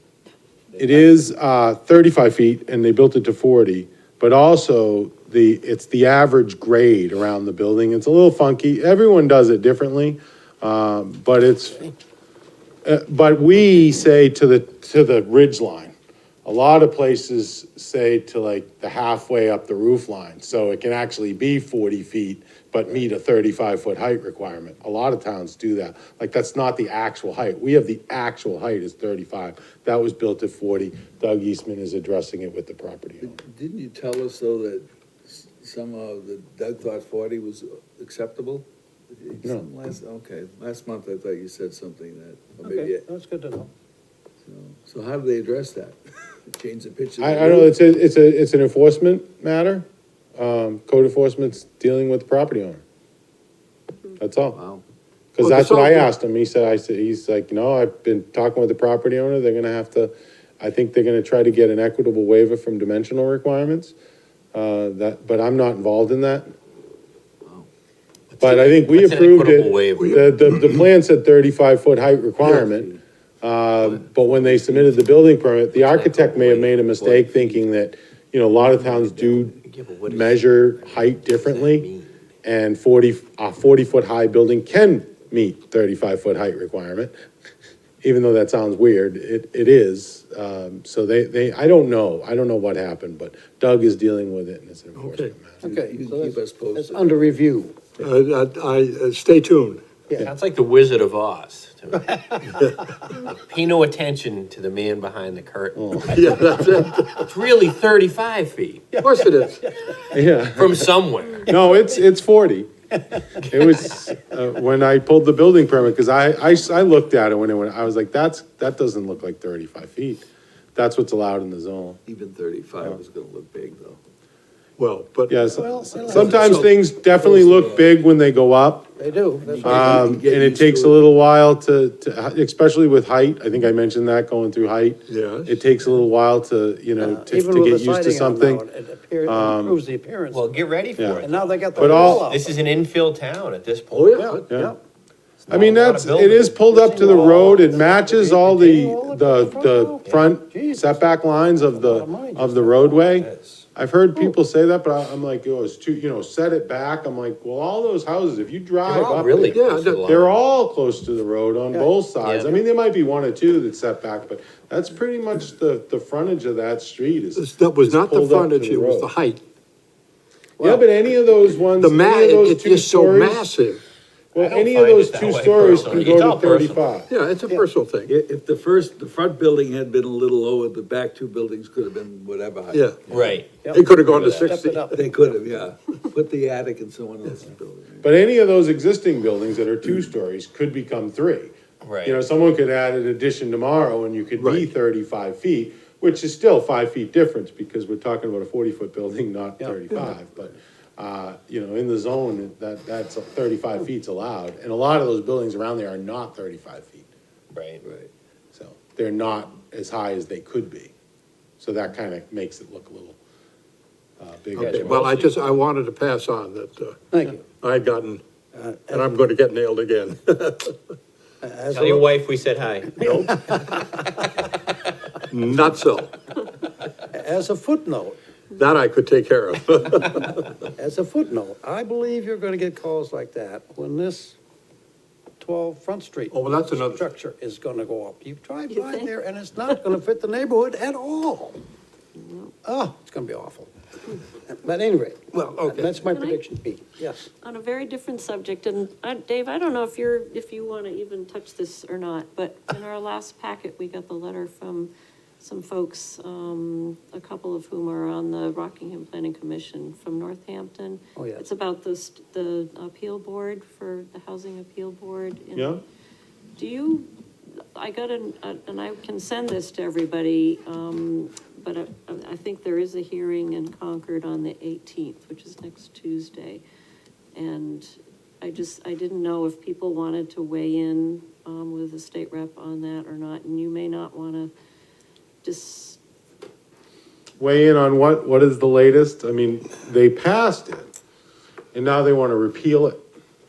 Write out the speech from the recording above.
it is uh, 35 feet, and they built it to 40, but also the, it's the average grade around the building. It's a little funky. Everyone does it differently, um, but it's, uh, but we say to the, to the ridge line. A lot of places say to like the halfway up the roof line, so it can actually be 40 feet, but meet a 35-foot height requirement. A lot of towns do that. Like, that's not the actual height. We have the actual height is 35. That was built at 40. Doug Eastman is addressing it with the property owner. Didn't you tell us though that s- somehow that Doug thought forty was acceptable? Something Last, okay, last month I thought you said something that, or maybe, Okay, it- that's good to know. so how do they address that? Change the pitch of the I, roof? I know, it's a, it's a, it's an enforcement matter. Um, Code enforcement's dealing with the property owner. That's all. Wow, Because Well, the that's what I salt- asked him. He said, I said, he's like, no, I've been talking with the property owner. They're gonna have to, I think they're gonna try to get an equitable waiver from dimensional requirements. Uh, that, but I'm not involved in that. But I think we What's an approved it. equitable waiver? The, the, the plan said thirty-five foot height requirement. Uh, but when they submitted the building permit, the architect may have made a mistake thinking that, you know, a lot of towns do Yeah, but what is- measure height What does differently. that mean? And forty, a forty-foot-high building can meet thirty-five-foot height requirement. Even though that sounds weird, it, it is. Um, so they, they, I don't know, I don't know what happened, but Doug is dealing with it and it's an enforcement matter. Okay, You so keep that's- us posted. that's under review. Uh, I, I- uh, stay tuned. Sounds like the Wizard of Oz. to me. Pay no attention to the man behind the curtain. Yeah, that's it. It's really thirty-five feet Of course it is. Yeah, from somewhere. no, it's, it's forty. It was, uh, when I pulled the building permit, because I, I, s- I looked at it when it went, I was like, that's, that doesn't look like thirty-five feet. That's what's allowed in the zone. even thirty-five is gonna look big though. Well, but. Yes, Well, so- sometimes things definitely look big when they go up. They do. that's right. Um, and it takes a little while to, to, especially with height, I think I mentioned that, going through height. Yes. It takes a little while to, you know, to, Even to with the get used to siding on something. now, It appears, it improves the appearance. Well, get ready for Yeah. And it. now they got the But all- wall up. This is an infill town at this Oh, point. yeah. Yeah. It's I mean, not a lot that's, of it is buildings. pulled up to the Retaining road, it walls. matches all the, Retaining wall, the, look at the the front wall. front setback lines of That's a the, lot of money of just the for roadway. I've heard people say that, but I- I'm like, oh, it's too, you know, set it back, I'm like, well, all those houses, if you drive They're all up really it, Yeah, close to the line. They're all close to the road on both sides. I Yeah. mean, there might be one or two that's set back, but that's pretty much the, the frontage of that street This- is. That was is not the pulled up to frontage, it was road. the height. Yeah, but any of those ones, The ma, any of those it- two it's so stories, massive. I well, don't any of find it those that two way stories can personally. It's go all to thirty-five. Yeah, it's a personal thing. If, if the first, the front building had been a little lower, the back two buildings could have been whatever height. Yeah. Right. It could have gone to Step Step 60. it up. They could have, yeah, put the attic in someone else's building. But any of those existing buildings that are Mm. two stories could become three. Right. You know, someone could add an addition tomorrow and you could be Right. thirty-five feet, which is still five feet difference because we're talking about a forty-foot building, not thirty-five, but, uh, you know, in the zone, that, that's thirty-five feet's allowed. And a lot of those buildings around there are not thirty-five feet, Right. Right. so they're not as high as they could be. So that kind of makes it look a little, uh, bigger. as Okay, well. Well, I just, I wanted to pass on that uh, Thank you. I had gotten, Uh, and I'm going to get nailed again. As Tell your a, wife we said hi. Not so. as a footnote, That I could take care of. Oh, as a footnote, I believe you're gonna get calls like that when this twelve Front Street. Oh, well, that's another- Structure is gonna go up. You drive You by think? there and it's not gonna fit the neighborhood at all. Oh, it's gonna be awful. But anyway, Well, that's my Can I- prediction, B, yes. on a very different subject, and I, Dave, I don't know if you're, if you want to even touch this or not, but in our last packet, we got the letter from some folks, um, a couple of whom are on the Rockingham Planning Commission from Northampton. Oh, yeah. It's about the, st- the appeal board for the Housing Appeal Board. in- Yeah. Do you, I got an, and I can send this to everybody, um, but I, I think there is a hearing in Concord on the eighteenth, which is next Tuesday. And I just, I didn't know if people wanted to weigh in, um, with the state rep on that or not, and you may not wanna just, weigh in on what, what is the latest? I mean, they passed it, and now they want to repeal it,